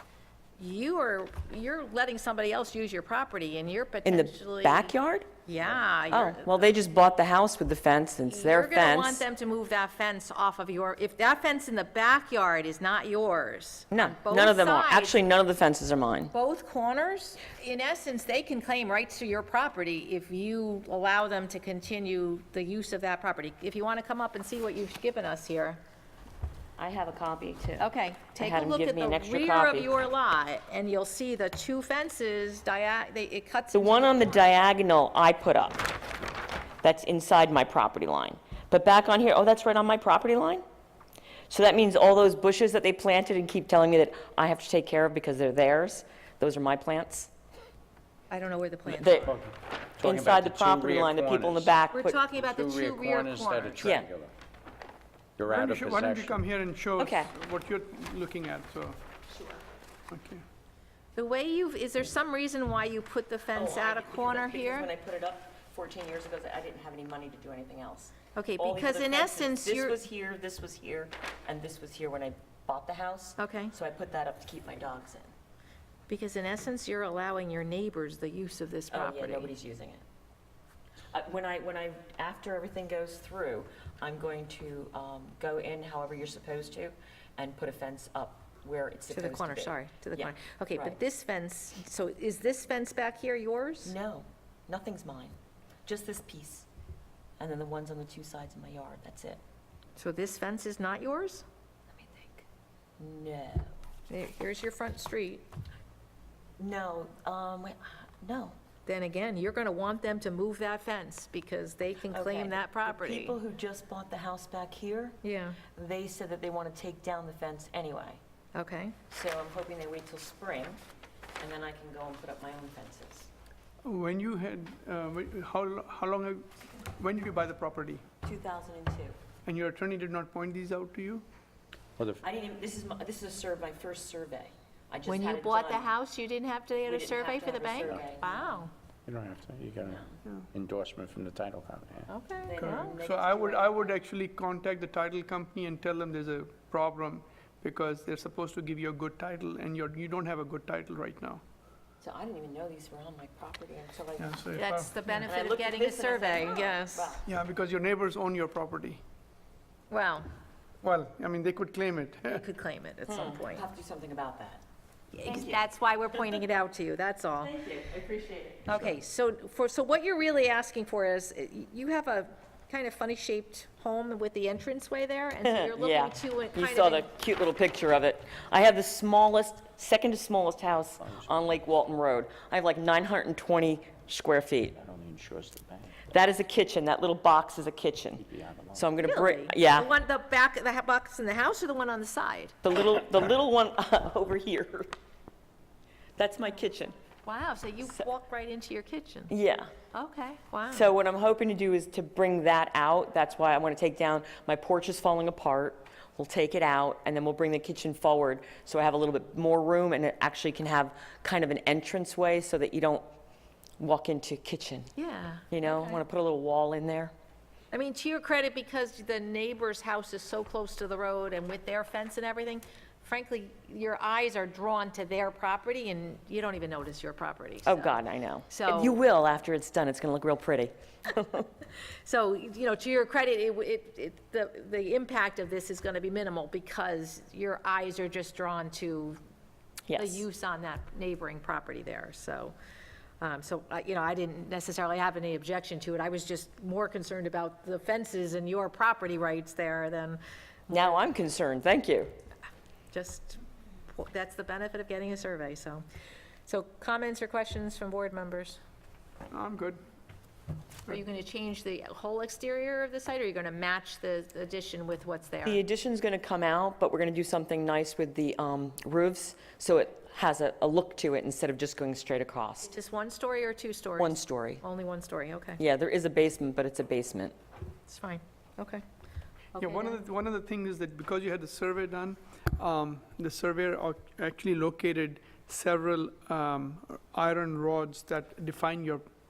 You are, you're letting somebody else use your property and you're In potentially. the backyard? Oh, Yeah. you're- well, they just bought the house with the fence, and it's their You're going to want fence. them to move that fence off of your, if that fence in the backyard is not yours. No, on both none of them are. sides, Actually, none of the fences are mine. Both corners, in essence, they can claim rights to your property if you allow them to continue the use of that property. If you want to come up and see what you've given us here. I have a copy, too. Okay, take had a him look give at me the an extra rear of copy. your lot, and you'll see the two fences, dia- they- it cuts. The one on the diagonal I put up, that's inside my property line. But back on here, oh, that's right on my property line? So that means all those bushes that they planted and keep telling me that I have to take care of because they're theirs, those are my plants? I don't know where the plan is. They're inside the the two property rear line, the people in the corners. back We're put- talking about the two rear that are corners. Yeah. triangular. You're Why out don't of you- Why don't you come possession. here and show us Okay. what you're looking at, so. Okay. The way you've, is there some reason why you put the fence Oh, I at a didn't do corner that Because when I here? put it up 14 years ago, I didn't have any money to do anything else. Okay, All these because other in fences, essence, you're. This was here, this was here, and this was here when I bought the house. Okay. So I put that up to keep my dogs in. Because in essence, you're allowing your neighbors the use of this Oh, yeah, property. nobody's using it. Uh, When I, when I, after everything goes through, I'm going to um, go in however you're supposed to and put a fence up where it's To supposed to the be. corner, sorry, to the Yeah, corner. Okay, but right. this fence, so is this fence back here yours? No, nothing's mine, just this piece, and then the ones on the two sides of my yard, that's it. So this fence is not yours? Let me think. No, There- Here's your front street. no, um, wait, no. then again, you're going to want them to move that fence because they can Okay. claim that The property. people who just bought the house back here, Yeah, they said that they want to take down the fence anyway. okay. So I'm hoping they wait till spring, and then I can go and put up my own fences. When you had, uh, wh- how, lo- how long, have- when did you buy the property? 2002. And your attorney did not point these out to you? Or the f- I didn't even, this is, my- this is a survey, my first survey. I just When you had it bought the done. house, you didn't have to get We a didn't survey have to for the have bank? a survey. Wow, You don't have to, you got an endorsement from the title company. okay. They- well, they So just I do would, it. I would actually contact the title company and tell them there's a problem because they're supposed to give you a good title and you're, you don't have a good title right now. So I didn't even know these were on my property until I. Yeah, so if I- That's the and I benefit of looked at getting a this and I was like, survey, "Oh, yes. wow." Yeah, because your neighbors own your property. Well, Well, I mean, they could claim it. you could claim it at some point. I'll have to do something about that. That's why we're pointing it out to you, that's all. Thank you, I appreciate it. Okay, so for, so what you're really asking for is, eh, you have a kind of funny-shaped home with the entranceway there, and so you're Yeah, looking to it kind of. you saw in- the cute little picture of it. I have the smallest, second to smallest house on Lake Walton Road. I have like 920 square feet. That only insures the bank. That is a kitchen, that little box is a kitchen. So I'm gonna bring, Really? yeah. The one, the back, the ha- box in the house or the one on the side? The little, the little one over here. That's my kitchen. Wow, so you walk right into your kitchen? Yeah. Okay, wow. So what I'm hoping to do is to bring that out. That's why I want to take down, my porch is falling apart. We'll take it out and then we'll bring the kitchen forward so I have a little bit more room and it actually can have kind of an entranceway so that you don't walk into kitchen. Yeah. You know, I want to put a little wall in there. I mean, to your credit, because the neighbor's house is so close to the road and with their fence and everything, frankly, your eyes are drawn to their property and you don't even notice your property. Oh, so- God, I know. So- You will after it's done. It's going to look real pretty. So, you know, to your credit, it, w- it, it- the, the impact of this is going to be minimal because your eyes are just drawn to the Yes. use on that neighboring property there, so, um, so, uh, you know, I didn't necessarily have any objection to it, I was just more concerned about the fences and your property rights there than Now I'm concerned. Thank you. just, that's the benefit of getting a survey, so. So comments or questions from board members? I'm good. Are you going to change the whole exterior of the site, or are you going to match the addition with what's there? The addition's going to come out, but we're going to do something nice with the um, roofs, so it has a, a look to it instead of just going straight across. Just one story or two stories? One story. Only one story, okay, Yeah, there is a basement, but it's a basement. it's fine, okay. Yeah, Okay, one then. of the, one of the things is that because you had the survey done, um, the surveyor ac- actually located several, um, iron rods that define your